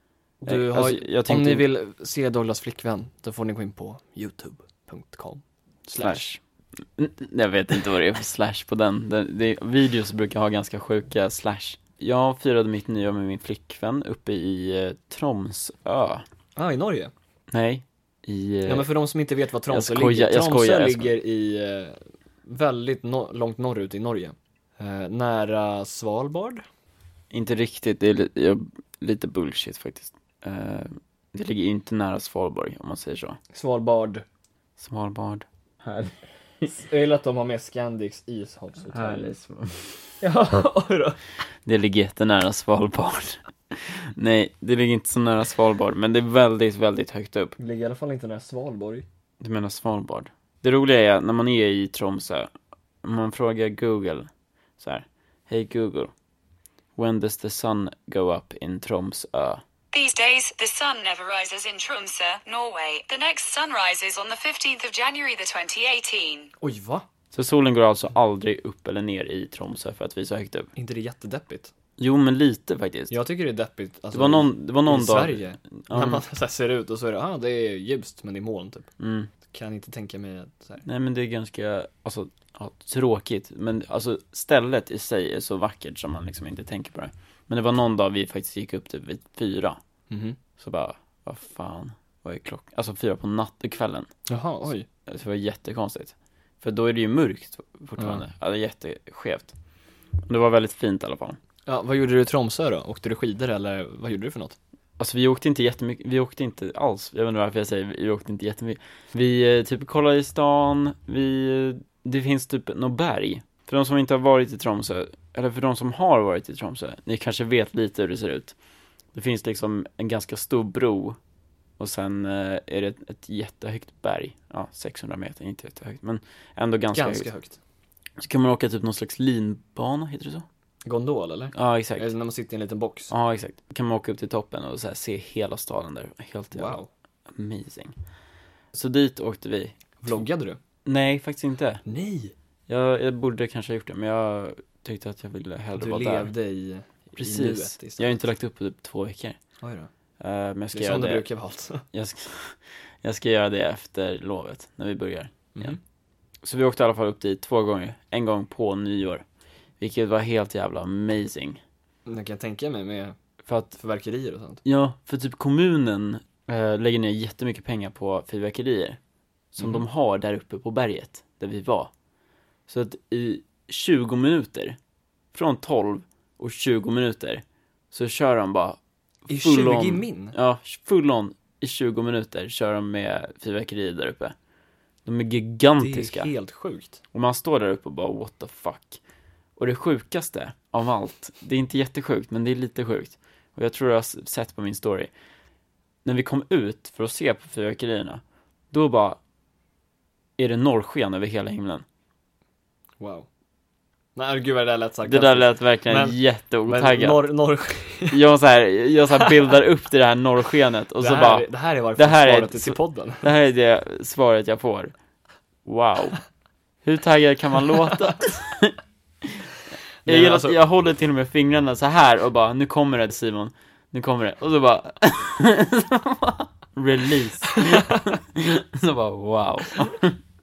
Du Eh, har, alltså, jag om tänkte- ni vill se Douglas flickvän, då får ni gå in på youtube.com Slash. Mm, Jag vet inte vad det är för slash på den. den det, videos brukar ha ganska sjuka slash. Jag firade mitt nyår med min flickvän uppe i eh, Tromsö. Ah, i Norge? Nej, i... eh, Ja men för de som inte vet var Tromsö Jag skojar, ligger, jag Tromsö skojar, jag ligger i, eh, väldigt no- långt norrut i Norge. Eh, nära Svalbard? Inte riktigt, det är li- jag, lite bullshit faktiskt. Eh, det ligger inte nära Svalbard om man säger så. Svalbard. Svalbard. Här. Jag gillar att de har med Scandics ishavshotell. Ja, oj då. Det ligger jättenära Svalbard. Nej, det ligger inte så nära Svalbard, men det är väldigt, väldigt högt upp. Det ligger i alla fall inte nära Svalborg. Du menar Svalbard? Det roliga är när man är i Tromsö, om man frågar Google så här, Hej Google, when does the sun go up in Tromsö? These days, the sun never rises in Tromsø, Norway. The next sun rises on the 15th of January the 2018. Oj, va? Så solen går alltså aldrig upp eller ner i Tromsö för att vi är så högt upp? inte det jättedeppigt? Jo, men lite faktiskt. Jag tycker det är deppigt. Alltså, Det var någon, det var någon i dag... Sverige. Ja, När men- man så här ser ut och så är det, ah, det är ljust men det är moln typ. Mm. Kan inte tänka mig att så här. Nej men det är ganska, alltså, ja, tråkigt. Men alltså stället i sig är så vackert som man liksom inte tänker på det. Men det var någon dag vi faktiskt gick upp typ vid fyra. Mhm. Så bara, vad fan, vad är klockan? Alltså fyra på nattkvällen. Jaha, oj. Det var jättekonstigt. För då är det ju mörkt fortfarande. Ja, det är jätteskevt. Men Det var väldigt fint i alla fall. Ja, vad gjorde du i Tromsö då? Åkte du skidor eller vad gjorde du för något? Alltså vi åkte inte jättemycket, vi åkte inte alls, jag vet inte varför jag säger vi åkte inte jättemycket Vi eh, typ kollade i stan, vi, eh, det finns typ något berg För de som inte har varit i Tromsö, eller för de som har varit i Tromsö, ni kanske vet lite hur det ser ut Det finns liksom en ganska stor bro och sen eh, är det ett, ett jättehögt berg, ja 600 meter, inte jättehögt men ändå ganska, högt. högt. Så kan man åka typ någon slags linbana, heter det så? Gondol eller? Ja exakt, Eller när man sitter i en liten box. ja exakt, kan man åka upp till toppen och så här se hela staden där, helt jävla Wow. Amazing. Så dit åkte vi. Vloggade du? Nej, faktiskt inte. Nej. Jag, jag borde kanske ha gjort det, men jag tyckte att jag ville hellre Du vara där. levde i, i nuet Precis. istället. Jag har inte lagt upp på typ två veckor. Oj då. Eh, men jag ska, Det är göra som det det. brukar vara alltså. Jag, ska, jag ska göra det efter lovet, när vi börjar. Mm. Så vi åkte i alla fall upp dit två gånger. En gång på nyår. Vilket var helt jävla amazing. Jag Mm, kan tänka mig med För att, förverkerier och sånt. ja, för typ kommunen eh, lägger ner jättemycket pengar på fyrverkerier. som de har där uppe på berget, där vi var. Så att i 20 minuter, från 12 och 20 minuter, så kör de bara I full 20 on- min? Ja, full on i 20 minuter kör de med fyrverkerier där uppe. De är Det gigantiska. är helt sjukt. Och man står där uppe och bara what the fuck. Och det sjukaste av allt, det är inte jättesjukt men det är lite sjukt. Och jag tror jag har s- sett på min story. När vi kom ut för att se på fyrverkerierna, då bara är det norrsken över hela himlen. Wow. Nej gud vad det där lät Det sarkastiskt. där lät verkligen Men- jätteotaggat. norr, norr, Jag, så här, jag så här bildar upp det här norrskenet och det, så här, bara, det här är varför det här är svaret är ett- till podden. det här är det svaret jag får. Wow. Hur taggad kan man låta? Jag, Nej, gillar, alltså, att jag håller till och med fingrarna så här och bara, nu kommer det Simon, nu kommer det. Och så bara, release. så bara, wow.